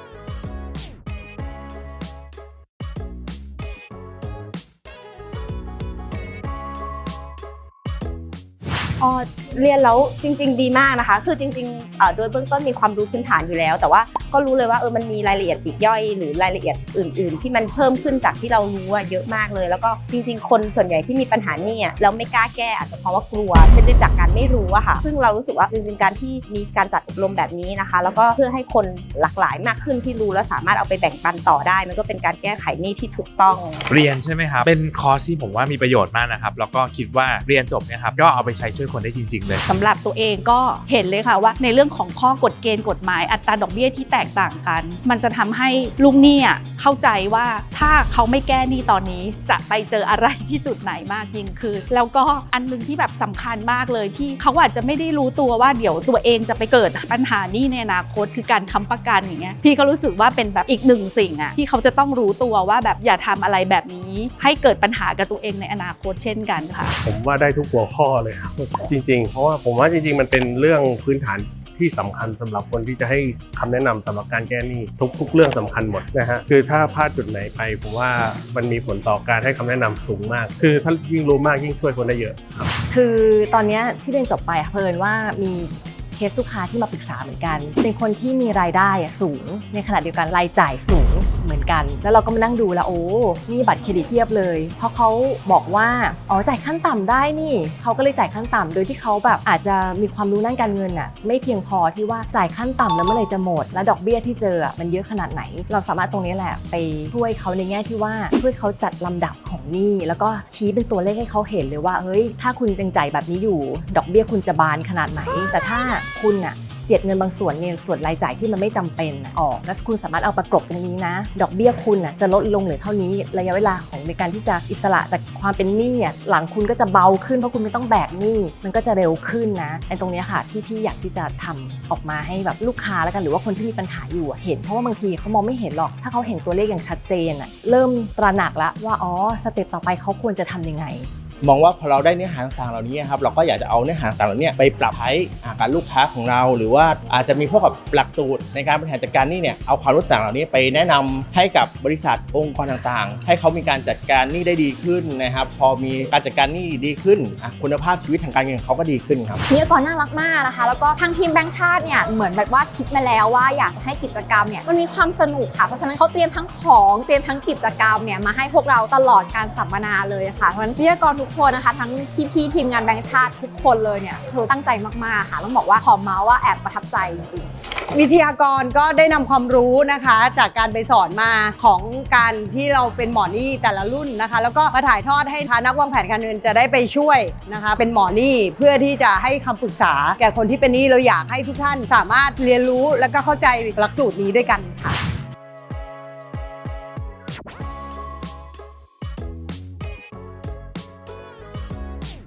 อ๋อเรียนแล้วจริง ๆ ดีมากนะคะ คือจริงๆโดยเบื้องต้นมีความรู้พื้นฐานอยู่แล้ว แต่ว่าก็รู้เลยว่าเออมันมีรายละเอียดปีกย่อย หรือรายละเอียดอื่น ๆ ที่มันเพิ่มขึ้นจากที่เรารู้อะเยอะมากเลย แล้วก็จริง ๆ คนส่วนใหญ่ที่มีปัญหานี้อะแล้วไม่กล้าแก้อาจจะเพราะว่ากลัวเช่นจากการไม่รู้อะค่ะ ซึ่งเรารู้สึกว่าจริงๆการที่มีการจัดอบรมแบบนี้นะคะ แล้วก็เพื่อให้คนหลากหลายมากขึ้นที่รู้และสามารถเอาไปแบ่งปันต่อได้ มันก็เป็นการแก้ไขนี้ที่ถูกต้อง เรียนใช่ไหมครับเป็นคอร์สที่ผมว่ามีประโยชน์มากนะครับแล้วก็คิดว่าเรียนจบเนี่ยครับก็เอาไปใช้ช่วยคนได้จริงๆ เลยสำหรับตัวเองก็เห็นเลยค่ะว่า ในเรื่องของข้อกฎเกณฑ์กฎหมายอัตราดอกเบี้ยที่แตกต่างกัน มันจะทำให้ลูกหนี้อะเข้าใจว่าถ้าเขาไม่แก้หนี้ตอนนี้จะไปเจออะไรที่จุดไหนมากยิ่งขึ้นแล้วก็อันหนึงที่แบบสำคัญมากเลยที่เขาอาจจะไม่ได้รู้ตัวว่าเดี๋ยวตัวเองจะไปเกิดปัญหาหนี้ในอนาคตคือการค้ำประกันอย่างเงี้ยพี่ก็รู้สึกว่าเป็นแบบอีกหนึ่งสิ่งอะที่เขาจะต้องรู้ตัวว่าแบบอย่าทำอะไรแบบนี้ ให้เกิดปัญหากับตัวเองในอนาคตเช่นกันค่ะ ผมว่าได้ทุกหัวข้อเลยครับ จริงๆเพราะว่าผมว่าจริงๆ มันเป็นเรื่องพื้นฐานที่สำคัญสำหรับคนที่จะให้คำแนะนำสำหรับการแก้หนี้ทุก ๆ เรื่องสำคัญหมดนะฮะคือถ้าพลาดจุดไหนไปผมว่ามันมีผลต่อการให้คำแนะนำสูงมาก คือถ้ายิ่งรู้มากยิ่งช่วยคนได้เยอะครับคือตอนนี้ที่เรียนจบไปเพลินว่ามี เคสลูกค้าที่มาปรึกษาเหมือนกัน เป็นคนที่มีรายได้สูง ในขณะเดียวกันรายจ่ายสูงเหมือนกัน แล้วเราก็มานั่งดูแล้วโอ้นี่บัตรเครดิตเทียบเลย เพราะเขาบอกว่าอ๋อจ่ายขั้นต่ำได้นี่เขาก็เลยจ่ายขั้นต่ำโดยที่เขาแบบอาจจะมีความรู้ด้านการเงินอะไม่เพียงพอที่ว่าจ่ายขั้นต่ำแล้วเมื่อไหร่จะหมด แล้วดอกเบี้ยที่เจอมันเยอะขนาดไหน เราสามารถตรงนี้แหละไปช่วยเขาในแง่ที่ว่าช่วยเขาจัดลำดับของหนี้แล้วก็ชี้เป็นตัวเลขให้เขาเห็นเลยว่าเฮ้ยถ้าคุณยังจ่ายแบบนี้อยู่ ดอกเบี้ยคุณจะบานขนาดไหน แต่ถ้าคุณอะเจียดเงินบางส่วนเนี่ยส่วนรายจ่ายที่มันไม่จำเป็นออกแล้วคุณสามารถเอาประกบตรงนี้นะ ดอกเบี้ยคุณน่ะจะลดลงเหลือเท่านี้ระยะเวลาของในการที่จะอิสระจากความเป็นหนี้อะหลังคุณก็จะเบาขึ้นเพราะคุณไม่ต้องแบกหนี้มันก็จะเร็วขึ้นนะไอ้ตรงนี้ค่ะที่พี่อยากที่จะทำออกมาให้แบบลูกค้าแล้วกันหรือว่าคนที่มีปัญหาอยู่อะเห็น เพราะว่าบางทีเขามองไม่เห็นหรอก ถ้าเขาเห็นตัวเลขอย่างชัดเจนอะเริ่มตระหนักแล้วว่าอ๋อสเต็ปต่อไปเขาควรจะทำยังไง มองว่าพอเราได้เนื้อหาต่างๆเหล่านี้ครับเราก็อยากจะเอาเนื้อหาต่างเหล่านี้ไปปรับใช้อ่ากับลูกค้าของเรา หรือว่าอาจจะมีพวกกับหลักสูตรในการบริหารจัดการนี้เนี่ยเอาความรู้ต่างเหล่านี้ไปแนะนำให้กับบริษัทองค์กรต่างๆ ให้เขามีการจัดการนี้ได้ดีขึ้นนะครับพอมีการจัดการนี้ดีขึ้น คุณภาพชีวิตทางการเงินของเขาก็ดีขึ้นครับวิทยากรน่ารักมากนะคะ แล้วก็ทางทีมแบงค์ชาติเนี่ยเหมือนแบบว่าคิดมาแล้วว่าอยากจะให้กิจกรรมเนี่ยมันมีความสนุกค่ะเพราะฉะนั้นเขาเตรียมทั้งของเตรียมทั้งกิจกรรมเนี่ยมาให้พวกเราตลอดการสัมมนาเลยค่ะเพราะฉะนั้นวิทยากรทุกคนนะคะ ทั้งพี่ๆทีมงานแบงค์ชาติทุกคนเลยเนี่ยคือตั้งใจมากๆค่ะต้องบอกว่าขอเมาส์ว่าแอบประทับใจจริงๆวิทยากรก็ได้นำความรู้นะคะ จากการไปสอนมาของการที่เราเป็นหมอนี่แต่ละรุ่นนะคะ แล้วก็มาถ่ายทอดให้ทานักวางแผนการเงินจะได้ไปช่วยนะคะ เป็นหมอนี่เพื่อที่จะให้คำปรึกษา แก่คนที่เป็นนี้เราอยากให้ทุกท่านสามารถเรียนรู้และก็เข้าใจหลักสูตรนี้ด้วยกันค่ะ